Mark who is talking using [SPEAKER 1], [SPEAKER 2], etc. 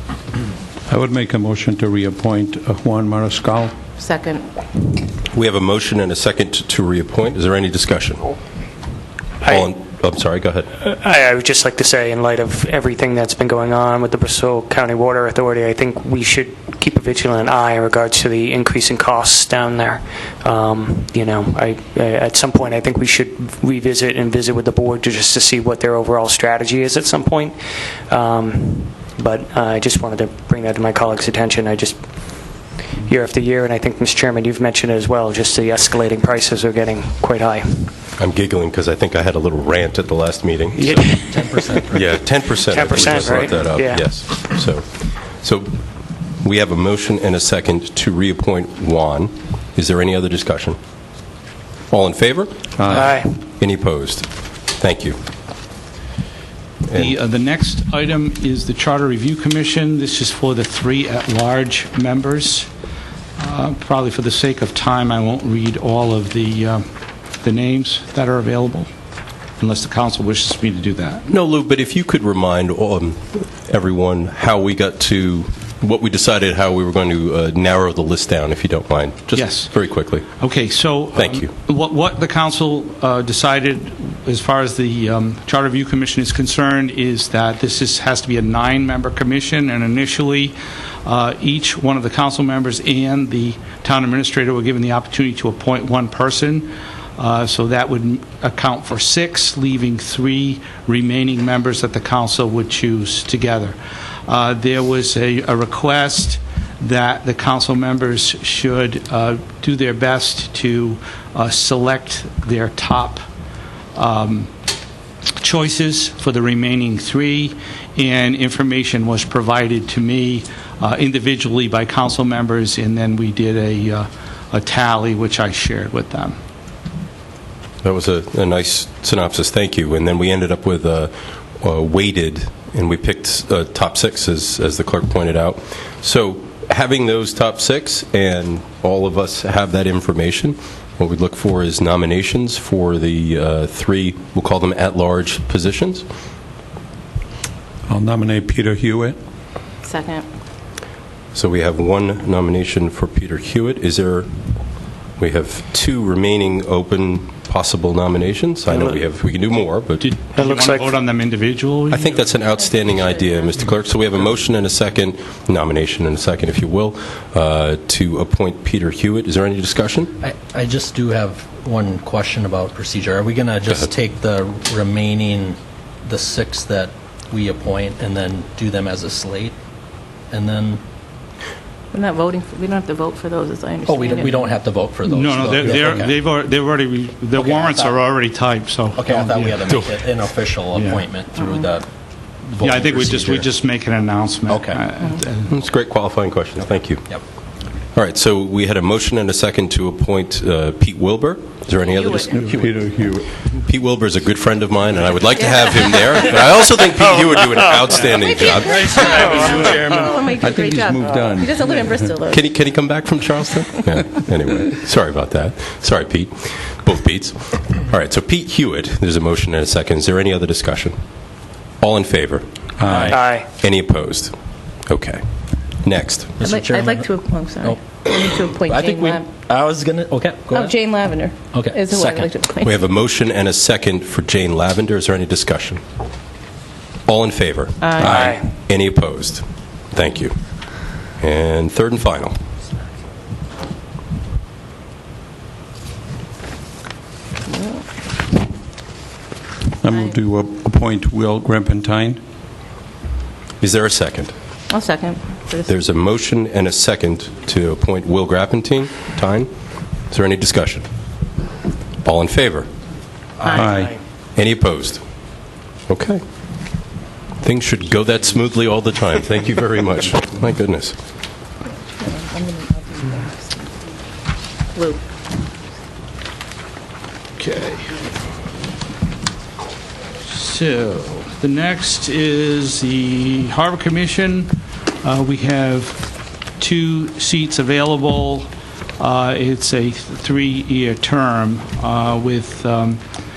[SPEAKER 1] I would make a motion to reappoint uh, Juan Mariscal.
[SPEAKER 2] Second.
[SPEAKER 3] We have a motion and a second to- to reappoint. Is there any discussion? All in- oh, I'm sorry, go ahead.
[SPEAKER 4] I, I would just like to say, in light of everything that's been going on with the Bristol County Water Authority, I think we should keep a vigilant eye in regards to the increasing costs down there. Um, you know, I, I, at some point, I think we should revisit and visit with the board to, just to see what their overall strategy is at some point. Um, but uh, I just wanted to bring that to my colleagues' attention. I just year after year, and I think, Mr. Chairman, you've mentioned it as well. Just the escalating prices are getting quite high.
[SPEAKER 3] I'm giggling because I think I had a little rant at the last meeting. so- Yeah, 10%. I think we
[SPEAKER 4] 10%,
[SPEAKER 3] just brought
[SPEAKER 4] right?
[SPEAKER 3] that up,
[SPEAKER 4] Yeah.
[SPEAKER 3] Yes. So, so we have a motion and a second to reappoint Juan. Is there any other discussion? All in favor?
[SPEAKER 4] Aye.
[SPEAKER 3] Any opposed? Thank you.
[SPEAKER 5] The uh, the next item is the Charter Review Commission. This is for the three at-large members. Uh, Probably for the sake of time, I won't read all of the uh, the names that are available, unless the council wishes me to do that.
[SPEAKER 3] No, Lou, but if you could remind um, everyone how we got to, what we decided how we were going to uh, narrow the list down, if you don't mind.
[SPEAKER 5] Yes.
[SPEAKER 3] Just very quickly.
[SPEAKER 5] Okay, so... um,
[SPEAKER 3] Thank you.
[SPEAKER 5] What what the council uh, decided, as far as the um, Charter Review Commission is concerned, is that this is, has to be a nine-member commission, and initially, uh, each one of the council members and the town administrator were given the opportunity to appoint one person, Uh, so that would m- account for six, leaving three remaining members that the council would choose together. Uh, There was a a request that the council members should uh, do their best to uh, select their top um, choices for the remaining three, and information was provided to me uh, individually by council members, and then we did a uh, a tally, which I shared with them.
[SPEAKER 3] That was a, a nice synopsis. Thank you. And then we ended up with uh, uh, weighted, and we picked uh, top six, as, as the clerk pointed out. So having those top six, and all of us have that information, what we look for is nominations for the uh, three, we'll call them at-large positions.
[SPEAKER 1] I'll nominate Peter Hewitt.
[SPEAKER 2] Second.
[SPEAKER 3] So we have one nomination for Peter Hewitt. Is there, we have two remaining open possible nominations. I know we have, we can do more, but...
[SPEAKER 5] Did
[SPEAKER 4] That
[SPEAKER 5] you want
[SPEAKER 4] looks
[SPEAKER 5] to
[SPEAKER 4] like-
[SPEAKER 5] vote on them individually?
[SPEAKER 3] I think that's an outstanding idea, Mr. Clerk. So we have a motion and a second, nomination and a second, if you will, uh, to appoint Peter Hewitt. Is there any discussion?
[SPEAKER 6] I, I just do have one question about procedure. Are we going to just take the remaining, the six that we appoint, and then do them as a slate? And then,
[SPEAKER 2] We're not voting, for- we don't have to vote for those, as I
[SPEAKER 6] oh,
[SPEAKER 2] understand
[SPEAKER 6] we
[SPEAKER 2] it.
[SPEAKER 6] don't, we don't have to vote for those?
[SPEAKER 5] No, no, they're-
[SPEAKER 6] Okay.
[SPEAKER 5] they're- they've al- they've already, re- the
[SPEAKER 6] Okay, I
[SPEAKER 5] warrants are
[SPEAKER 6] thought-
[SPEAKER 5] already typed, so...
[SPEAKER 6] Okay, I thought we
[SPEAKER 5] Yeah.
[SPEAKER 6] had to make it an official appointment through
[SPEAKER 2] Uh-huh.
[SPEAKER 6] the voting
[SPEAKER 5] Yeah, I think we just, we
[SPEAKER 6] procedure.
[SPEAKER 5] just make an announcement.
[SPEAKER 6] Okay.
[SPEAKER 5] Uh,
[SPEAKER 3] It's a great qualifying question. Thank you.
[SPEAKER 6] Yep.
[SPEAKER 3] All right, so we had a motion and a second to appoint uh, Pete Wilbur. Is there any other discussion?
[SPEAKER 1] Peter Hewitt.
[SPEAKER 3] Pete Wilbur is a good friend of mine, and I would like to have him there. But I also think Pete Hewitt would do an outstanding job.
[SPEAKER 2] Oh, my God,
[SPEAKER 1] I think
[SPEAKER 2] great
[SPEAKER 1] he's
[SPEAKER 2] job.
[SPEAKER 1] moved on.
[SPEAKER 2] He doesn't live in Bristol, though.
[SPEAKER 3] Can he, can he come back from Charleston? Yeah, anyway, sorry about that. Sorry, Pete. Both Pete's. All right, so Pete Hewitt, there's a motion and a second. Is there any other discussion? All in favor?
[SPEAKER 4] Aye.
[SPEAKER 3] Any opposed? Okay. Next.
[SPEAKER 2] I'd
[SPEAKER 6] Mr.
[SPEAKER 2] like- I'd
[SPEAKER 6] Chairman?
[SPEAKER 2] like to, oh, I'm sorry. I need to appoint
[SPEAKER 6] I
[SPEAKER 2] Jane
[SPEAKER 6] think we,
[SPEAKER 2] Lavender.
[SPEAKER 6] I was going to, okay, go
[SPEAKER 2] Oh,
[SPEAKER 6] ahead.
[SPEAKER 2] Jane Lavender.
[SPEAKER 6] Okay,
[SPEAKER 2] Is who I'd like to
[SPEAKER 6] second.
[SPEAKER 2] appoint.
[SPEAKER 3] We have a motion and a second for Jane Lavender. Is there any discussion? All in favor?
[SPEAKER 4] Aye. Aye.
[SPEAKER 3] Any opposed? Thank you. And third and final.
[SPEAKER 1] I move to a- appoint Will Grimpentine.
[SPEAKER 3] Is there a second?
[SPEAKER 2] I'll second. for this.
[SPEAKER 3] There's a motion and a second to appoint Will Grappentine. Time? Is there any discussion? All in favor?
[SPEAKER 1] Aye.
[SPEAKER 3] Any opposed? Okay. Things should go that smoothly all the time. Thank you very much. My goodness.
[SPEAKER 2] Lou.
[SPEAKER 5] Okay. So, the next is the Harbor Commission. Uh, We have two seats available. Uh, It's a three-year term uh, with um,